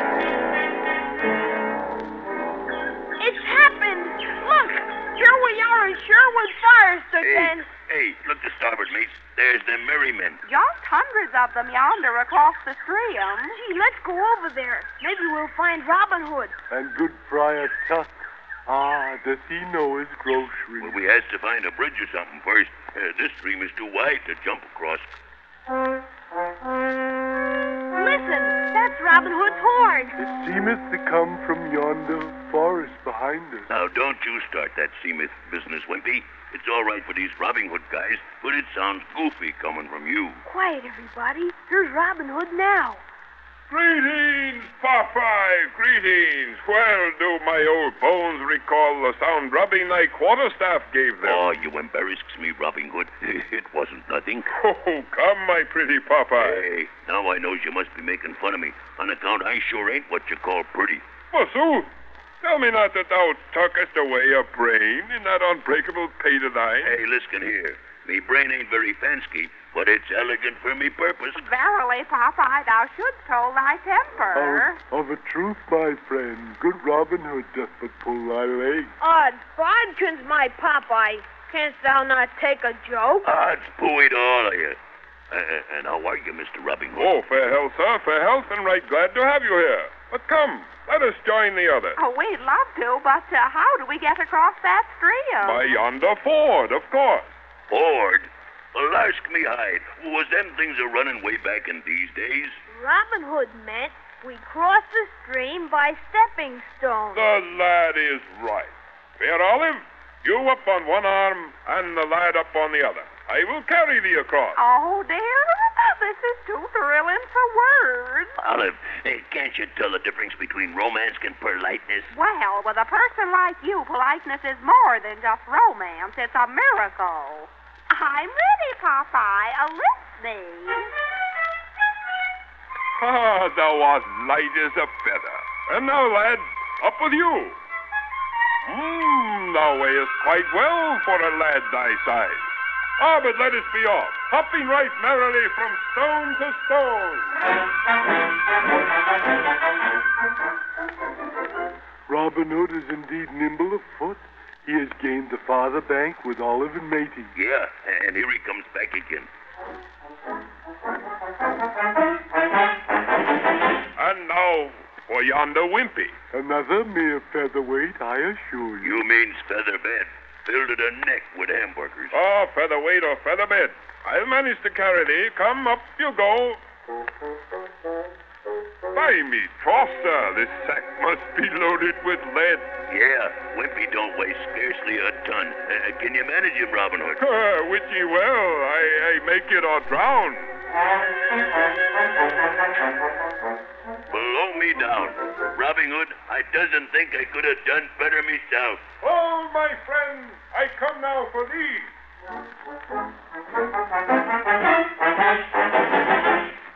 It's happened. Look, here we are in Sherwood Forest again. Hey, look to starboard, mates. There's the merrymen. Just hundreds of them yonder across the stream. Gee, Hmm, let's go over there. Maybe we'll find Robin Hood. And good Friar Tuck. Ah, does he know his grocery? Well, we has to find a bridge or something first. Uh, this stream is too wide to jump across. Listen, that's Robin Hood's horn. It seemeth to come from yonder forest behind us. Now, don't you start that Seamith business, Wimpy. It's all right for these Robin Hood guys, but it sounds goofy coming from you. Quiet, everybody. Here's Robin Hood now. Greetings, Popeye, greetings. Well do my old bones recall the sound rubbing thy quarterstaff gave them. Oh, you embarrassed me, Robin Hood. It wasn't nothing. Oh, come, my pretty Popeye. Hey, now I knows you must be making fun of me, on account I sure ain't what you call pretty. Forsooth, tell me not that thou tuckest away a brain in that unbreakable pate of thine. Hey, listen here. Me brain ain't very fancy, but it's elegant for me purpose. Verily, Popeye, thou shouldst hold thy temper. Oh, of a truth, my friend, good Robin Hood doth but pull thy leg. Odd bodkins, my Popeye. Canst thou not take a joke? Odds buoy to all of you. Uh, uh, and how are you, Mr. Robin Hood? Oh, fair health, sir, fair health, and right glad to have you here. But come, let us join the other. Oh, we'd love to, but uh, how do we get across that stream? By yonder ford, of course. Bored? Lask me hide. Was them things a running way back in these days? Robin Hood meant we cross the stream by stepping stones. The lad is right. Fair Olive, you up on one arm and the lad up on the other. I will carry thee across. Oh, dear, this is too thrilling for words. Olive, hey, can't you tell the difference between romance and politeness? Well, with a person like you, politeness is more than just romance. It's a miracle. I'm ready, Popeye. Uh, lift me. Ah, thou art light as a feather. And now, lad, up with you. Mmm, thou weighest quite well for a lad thy size. Ah, but let us be off, hopping right merrily from stone to stone. Robin Hood is indeed nimble of foot. He has gained the farther bank with Olive and Matey. Yeah, and here he comes back again. And now for yonder Wimpy. Another mere featherweight, I assure you. You means featherbed, filled to the neck with hamburgers. Oh, featherweight or featherbed. I'll manage to carry thee. Come up you go. By me, Foster, this sack must be loaded with lead. Yeah, Wimpy don't weigh scarcely a ton. Uh, can you manage him, Robin Hood? Uh, wit ye well, I, I make it or drown. Blow me down. Robin Hood, I doesn't think I could have done better myself. Oh, my friend, I come now for thee.